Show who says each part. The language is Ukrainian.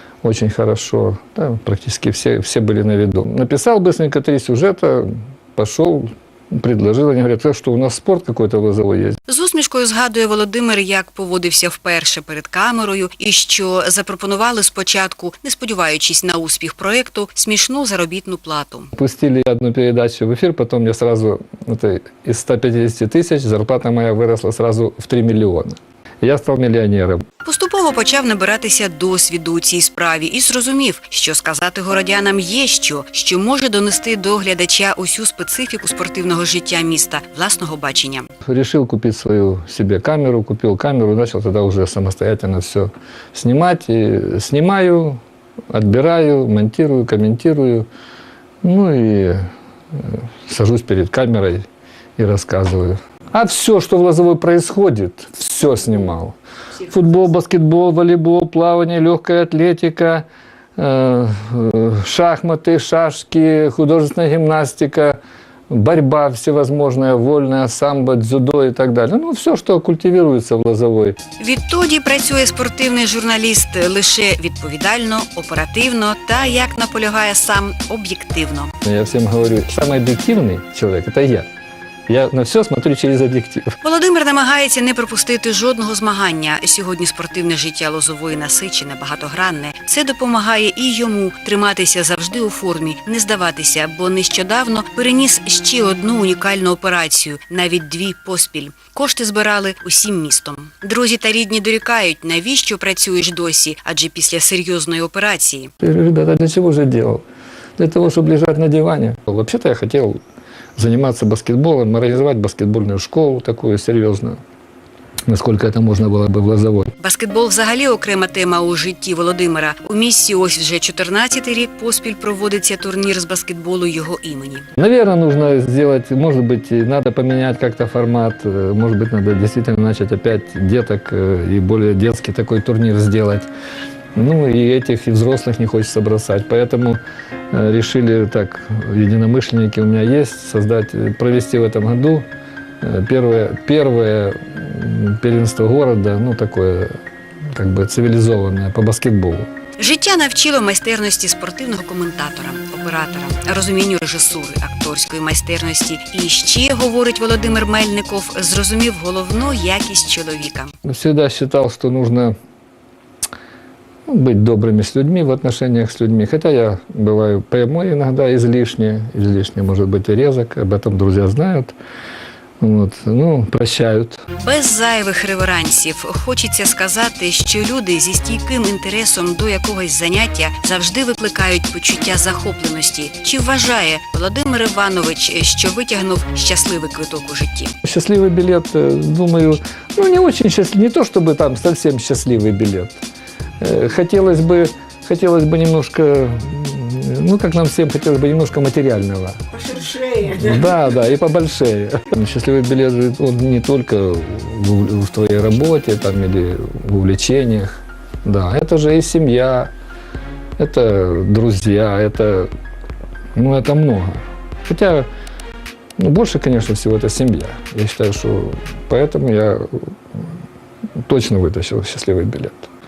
Speaker 1: Очень хорошо, да, практически все, все были на виду. Написал быстренько три сюжета, Пішов, предложил, они говорят, а у нас спорт какой-то вызовой есть?
Speaker 2: З усмішкою згадує Володимир, як поводився вперше перед камерою, і що запропонували спочатку, не сподіваючись на успіх проекту, смішну заробітну плату.
Speaker 1: Пустили одну передачу в ефір, потім я сразу, это, из 150 тисяч зарплата моя виросла сразу в 3 мільйони. Я стал миллионером.
Speaker 2: Поступово почав набиратися досвіду у цій справі і зрозумів, що сказати городянам є що, що може донести до глядача усю специфіку спортивного життя міста, власного бачення.
Speaker 1: Решил купить свою себе камеру, купил камеру, начал тогда уже самостоятельно все снимать. И снимаю, отбираю, монтирую, комментирую. Ну и э, сажусь перед камерой и рассказываю. А все, что в Лозовой происходит, все снимал. Футбол, баскетбол, волейбол, плавание, легкая атлетика, э, э, шахматы, шашки, художественная гимнастика, борьба всевозможная, вольная, самбо, дзюдо і так далі. Ну, все, що культивується в Лозовій.
Speaker 2: Відтоді працює спортивний журналіст лише відповідально, оперативно та, як наполягає сам, об'єктивно.
Speaker 1: Я всім говорю, найоб'єктивний чоловік – це я. Я на все смотрю через объектив.
Speaker 2: Володимир намагається не пропустити жодного змагання. Сьогодні спортивне життя лозової насичене, багатогранне. Це допомагає і йому триматися завжди у формі, не здаватися, бо нещодавно переніс ще одну унікальну операцію, навіть дві поспіль. Кошти збирали усім містом. Друзі та рідні дорікають, навіщо працюєш досі, адже після серйозної операції.
Speaker 1: Ребята, для чего же я? Для того, чтобы лежать на диване. Вообще-то я хотел заниматься баскетболом, организовать баскетбольную школу такую серьезную. Наскільки це можна було б в Лазової.
Speaker 2: Баскетбол взагалі окрема тема у житті Володимира. У місті ось вже 14-й рік поспіль проводиться турнір з баскетболу його імені.
Speaker 1: Наверное, нужно сделать, може бути надо поменять как-то формат, э, Може быть, надо действительно начать опять деток э, и более детский такой турнир сделать. Ну і этих и взрослых не хочется бросать. Поэтому Э, решили так, единомышленники у меня есть, создать, э, провести в этом году э, первое, первое первенство города, ну такое, как бы цивилизованное, по баскетболу.
Speaker 2: Життя навчило майстерності спортивного коментатора, оператора, розумінню режисури, акторської майстерності. І ще говорить Володимир Мельников, зрозумів головну якість чоловіка.
Speaker 1: Ну, всегда вважав, що потрібно быть добрыми с людьми в отношениях с людьми. Хотя я бываю прямой иногда, излишне, излишне может быть и резок, об этом друзья знают. От, ну, прощають.
Speaker 2: Без зайвих реверансів хочеться сказати, що люди зі стійким інтересом до якогось заняття завжди викликають почуття захопленості. Чи вважає Володимир Іванович, що витягнув щасливий квиток у житті?
Speaker 1: Щасливий білет, е, думаю, ну не очень щасливий, не то щоб там зовсім щасливий білет. Э, Хотелось бы, хотелось бы немножко, ну как нам всем хотелось бы немножко материального. Поширшее. Да, да, и побольшее. Счастливый билет, он не только в, в твоей работе там, или в увлечениях. Да, это же и семья, это друзья, это, ну, это много. Хотя ну, больше, конечно, всего это семья. Я считаю, что поэтому я точно вытащил счастливый билет.